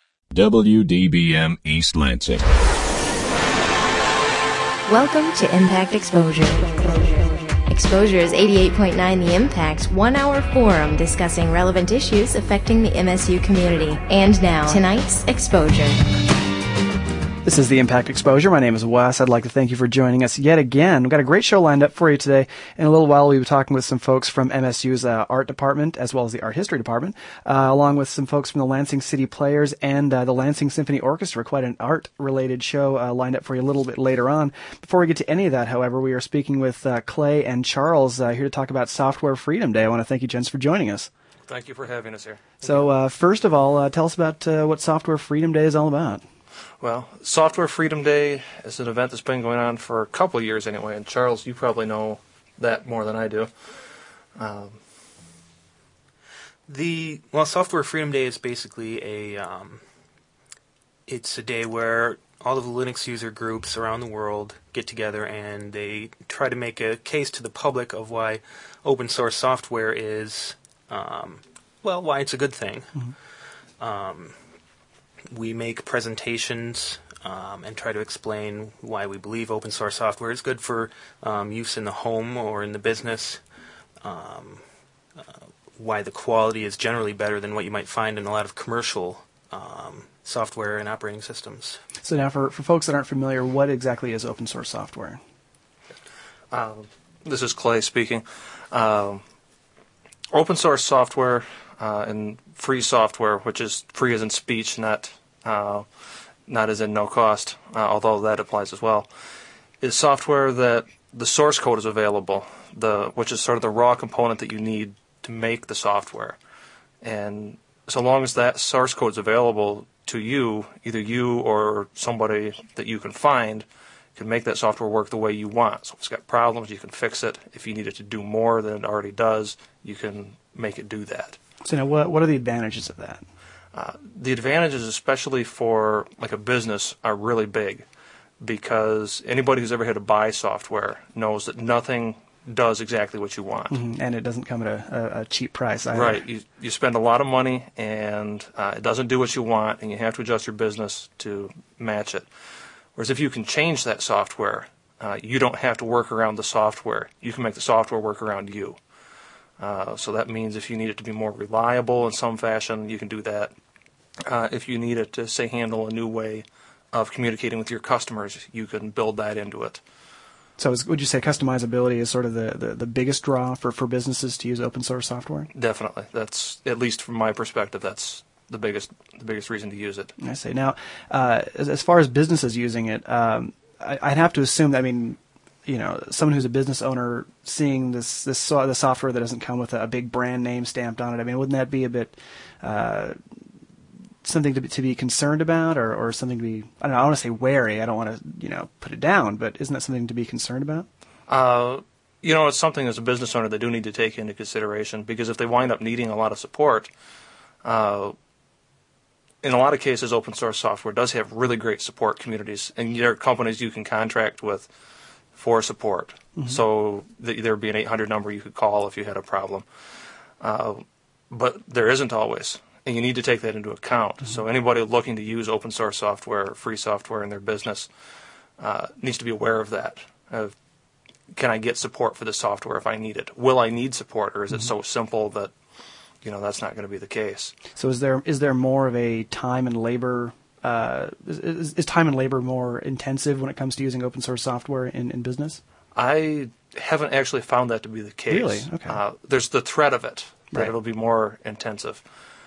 WDBM East Lansing. Welcome to Impact Exposure. Exposure is 88.9 The Impact's one hour forum discussing relevant issues affecting the MSU community. And now, tonight's Exposure. This is the Impact Exposure. My name is Wes. I'd like to thank you for joining us yet again. We've got a great show lined up for you today. In a little while, we'll be talking with some folks from MSU's uh, art department as well as the art history department, uh, along with some folks from the Lansing City Players and uh, the Lansing Symphony Orchestra. Quite an art related show uh, lined up for you a little bit later on. Before we get to any of that, however, we are speaking with uh, Clay and Charles uh, here to talk about Software Freedom Day. I want to thank you, gents, for joining us. Thank you for having us here. So, first of all, tell us about what Software Freedom Day is all about. Well, Software Freedom Day is an event that's been going on for a couple of years anyway, and Charles, you probably know that more than I do. Um, the well, Software Freedom Day is basically a um, it's a day where all of the Linux user groups around the world get together and they try to make a case to the public of why open source software is um, well, why it's a good thing. Mm-hmm. Um, we make presentations um, and try to explain why we believe open source software is good for um, use in the home or in the business. Um, uh, why the quality is generally better than what you might find in a lot of commercial um, software and operating systems. So now, for, for folks that aren't familiar, what exactly is open source software? Um, this is Clay speaking. Um, open source software uh, and free software, which is free as in speech, not uh, not as in no cost, uh, although that applies as well, is software that the source code is available, the which is sort of the raw component that you need to make the software, and so long as that source code is available to you, either you or somebody that you can find can make that software work the way you want. So if it's got problems, you can fix it. If you need it to do more than it already does, you can make it do that. So now, what what are the advantages of that? Uh, the advantages, especially for like a business, are really big because anybody who's ever had to buy software knows that nothing does exactly what you want, mm-hmm. and it doesn't come at a, a cheap price. Either. Right, you you spend a lot of money, and uh, it doesn't do what you want, and you have to adjust your business to match it. Whereas if you can change that software, uh, you don't have to work around the software. You can make the software work around you. Uh, so that means if you need it to be more reliable in some fashion, you can do that. Uh, if you need it to, say, handle a new way of communicating with your customers, you can build that into it. So, is, would you say customizability is sort of the, the, the, biggest draw for, for businesses to use open source software? Definitely. That's at least from my perspective. That's the biggest the biggest reason to use it. I say now, uh, as, as, far as businesses using it, um, I, would have to assume that I mean you know someone who's a business owner seeing this this the software that doesn't come with a, big brand name stamped on it. I mean, wouldn't that be a bit uh, something to be, to be concerned about, or, or something to be I don't know. I want to say wary. I don't want to you know put it down, but isn't that something to be concerned about? Uh, you know, it's something as a business owner they do need to take into consideration because if they wind up needing a lot of support, uh, in a lot of cases, open source software does have really great support communities, and there are companies you can contract with for support. Mm-hmm. So th- there would be an 800 number you could call if you had a problem. Uh, but there isn't always, and you need to take that into account. Mm-hmm. So anybody looking to use open source software, free software in their business, uh, needs to be aware of that. Of, can I get support for the software if I need it? Will I need support, or is mm-hmm. it so simple that you know that's not going to be the case? So is there is there more of a time and labor uh, is, is, time and labor more intensive when it comes to using open source software in, in business? I haven't actually found that to be the case. Really? Okay. Uh, there's the threat of it that right. it'll be more intensive,